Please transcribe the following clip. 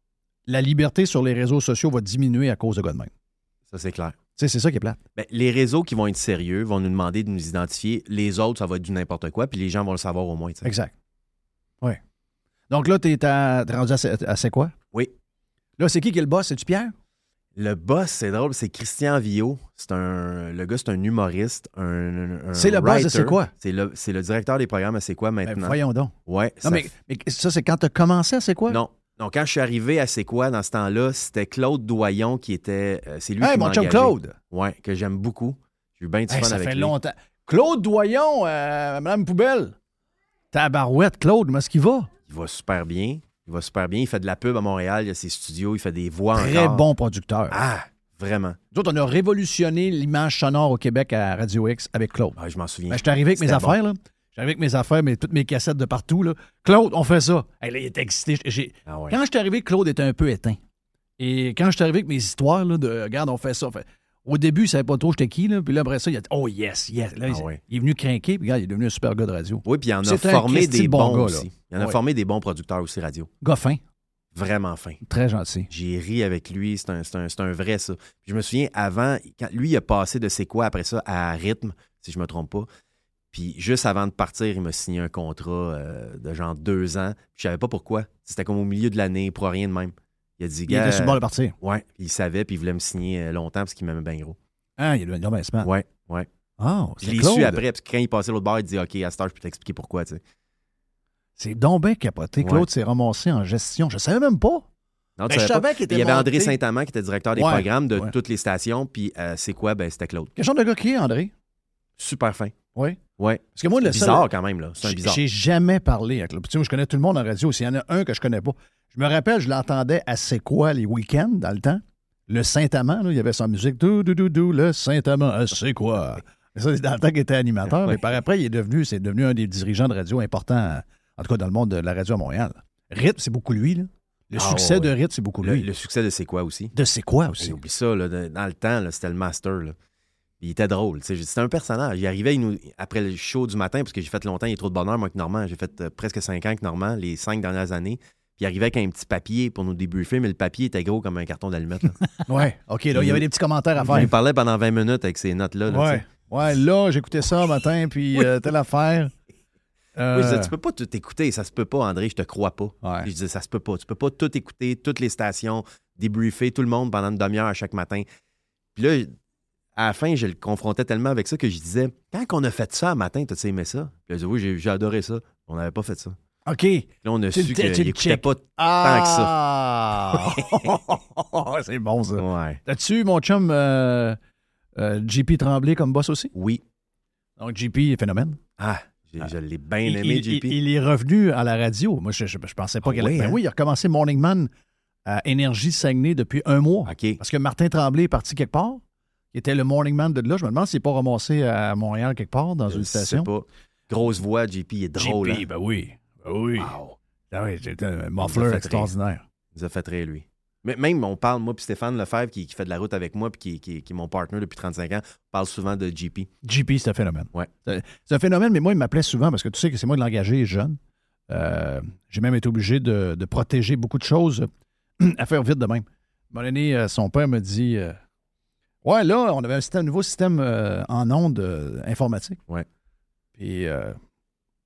la liberté sur les réseaux sociaux va diminuer à cause de gars de même. Ça, c'est clair. Tu sais, c'est ça qui est plate. Ben, les réseaux qui vont être sérieux vont nous demander de nous identifier. Les autres, ça va être du n'importe quoi, puis les gens vont le savoir au moins. tu sais. Exact. Oui. Donc là, t'es à- t'es rendu à, c'est- à c'est quoi? Oui. Là, c'est qui qui est le boss? C'est-tu Pierre? Le boss, c'est drôle, c'est Christian Villot. C'est un, le gars, c'est un humoriste, un, un C'est le boss de writer. C'est quoi? C'est le, c'est le directeur des programmes à C'est quoi Ben, maintenant? voyons donc. ouais. Non, ça mais, fait- mais ça, c'est quand t'as commencé à c'est quoi? non. Non, quand je suis arrivé à C'est quoi dans ce temps-là, c'était Claude Doyon qui était. euh, c'est lui Hey, qui mon m'a chum engagé. Claude! Ouais, que j'aime beaucoup. J'ai eu bien du Hey, fun ça avec fait lui. longtemps. Claude Doyon, euh, Madame Poubelle. Tabarouette, Claude, mais ce qu'il va? Il va super bien. Il va super bien. Il fait de la pub à Montréal, il a ses studios, il fait des voix Très encore. bon producteur. Ah, vraiment. Nous autres, on a révolutionné l'image sonore au Québec à Radio X avec Claude. Ah, je m'en souviens. Ben, je suis arrivé avec mes C'était affaires, là. Je suis arrivé avec mes affaires, mais toutes mes cassettes de partout, là. Claude, on fait ça. Hey, là, il était excité. J'ai- Ah ouais. Quand je suis arrivé, Claude était un peu éteint. Et quand je suis arrivé avec mes histoires, là, de regarde, on fait ça. on fait- Au début, il savait pas trop j'étais qui, là. Puis là, après ça, il a dit Oh yes, yes. Là, il, Ah ouais. il est venu craquer, puis regarde, il est devenu un super gars de radio. Oui, puis il en a C'est un formé Christy des bon bons gars, là. aussi. Il en a Ouais. formé des bons producteurs aussi radio. Gars fin, Vraiment fin. très gentil. J'ai ri avec lui, c'est un, c'est un- c'est un vrai ça. Je me souviens avant, quand lui il a passé de c'est quoi après ça à rythme, si je me trompe pas. Puis juste avant de partir, il m'a signé un contrat euh, de genre deux ans. Je savais pas pourquoi. C'était comme au milieu de l'année, pour rien de même. Il a dit, Il gars, était sur le bord euh, de partir. ouais, il savait, puis il voulait me signer euh, longtemps parce qu'il m'aimait bien gros. Ah, il est devenu un ben, c'est mal. Ouais, ouais. Ah, Je c'est l'ai Claude. su après, parce que quand il passait l'autre bord, il dit, OK, à cette heure, je peux t'expliquer pourquoi, tu sais. C'est donc bien capoté. Ouais. Claude s'est ramassé en gestion. Je savais même pas. Non, tu Ben, je savais pas. savais qu'il était Il y avait André monté. Saint-Amand qui était directeur des Ouais, programmes de ouais. toutes les stations, puis euh, c'est quoi? Ben, c'était Claude. Quel genre de gars qui est, André? Super fin. Oui. Ouais. Parce que moi, le seul- bizarre quand même, là. C'est un J'ai- bizarre. J'ai jamais parlé avec le petit. Moi, Je connais tout le monde en radio. S'il y en a un que je connais pas, je me rappelle, je l'entendais à C'est quoi les week-ends dans le temps. Le Saint-Amand, là, il y avait sa musique. Dou, dou, dou, dou, le Saint-Amand, à C'est quoi? Ça, c'est dans le temps qu'il était animateur. Ouais. Mais par après, il est devenu, c'est devenu un des dirigeants de radio importants, en tout cas dans le monde de la radio à Montréal. Rythme, c'est beaucoup lui. là. Le Ah, succès ouais, de ouais. Rythme, c'est beaucoup Le, lui. le succès de C'est quoi aussi? De C'est quoi aussi? Et Oublie ça, là, de- dans le temps, là, c'était le master. Là. Il était drôle. tu sais, C'était un personnage. Il arrivait il nous- après le show du matin, parce que j'ai fait longtemps, il est trop de bonheur, moi, que Normand. J'ai fait euh, presque cinq ans avec Normand, les cinq dernières années. Puis il arrivait avec un petit papier pour nous débriefer, mais le papier était gros comme un carton d'allumette. là. Ouais. OK, là, il y avait des petits commentaires à Il nous faire. parlait pendant 20 minutes avec ces notes-là. là, tu Ah Ouais. sais. Ouais, là, j'écoutais ça un matin, puis euh, telle affaire. Moi, je Euh, disais, tu peux pas tout écouter, ça se peut pas, André, je te crois pas. ouais. Puis je disais, ça se peut pas. Tu peux pas tout écouter, toutes les stations, débriefer tout le monde pendant une demi-heure à chaque matin. Puis là, à la fin, je le confrontais tellement avec ça que je disais, quand on a fait ça un matin, t'as-tu aimé ça? Puis il a dit, oui, j'ai j'ai adoré ça. On n'avait pas fait ça. OK. Puis Là, on a Tu su le- tu le qu'il n'écoutait check. pas. Ah! Ah! c'est bon, ça. Ouais. T'as-tu, mon chum, euh, euh, JP Tremblay comme boss aussi? Oui. Donc, JP est phénomène. Ah, j'ai- je l'ai bien Il, aimé, il- JP. il- il est revenu à la radio. Moi, je, je, je pensais pas Ah qu'elle oui, Ben hein? oui, il a recommencé Morning Man à Énergie Saguenay depuis un mois. OK. Parce que Martin Tremblay est parti quelque part. Il était le Morning Man de là. Je me demande s'il n'est pas ramassé à Montréal quelque part dans Je une sais station. pas. Grosse voix, JP, il est drôle. JP, hein? ben oui. Ben oui. Wow. Ah oui, c'est un Il nous a muffler fait extraordinaire. Il nous a fait rire, lui. Mais même, on parle, moi, puis Stéphane Lefebvre, qui, qui fait de la route avec moi, puis qui, qui- qui est mon partenaire depuis 35 ans, parle souvent de JP. JP, c'est un phénomène. Ouais. C'est c'est un phénomène, mais moi, il m'appelait souvent parce que tu sais que c'est moi de l'engager jeune. Euh, J'ai même été obligé de, de protéger beaucoup de choses euh, à faire vite de même. À un moment donné, euh, son père me dit euh, Ouais, là, on avait un, système- un nouveau système euh, en ondes euh, informatique. Ouais. Puis euh,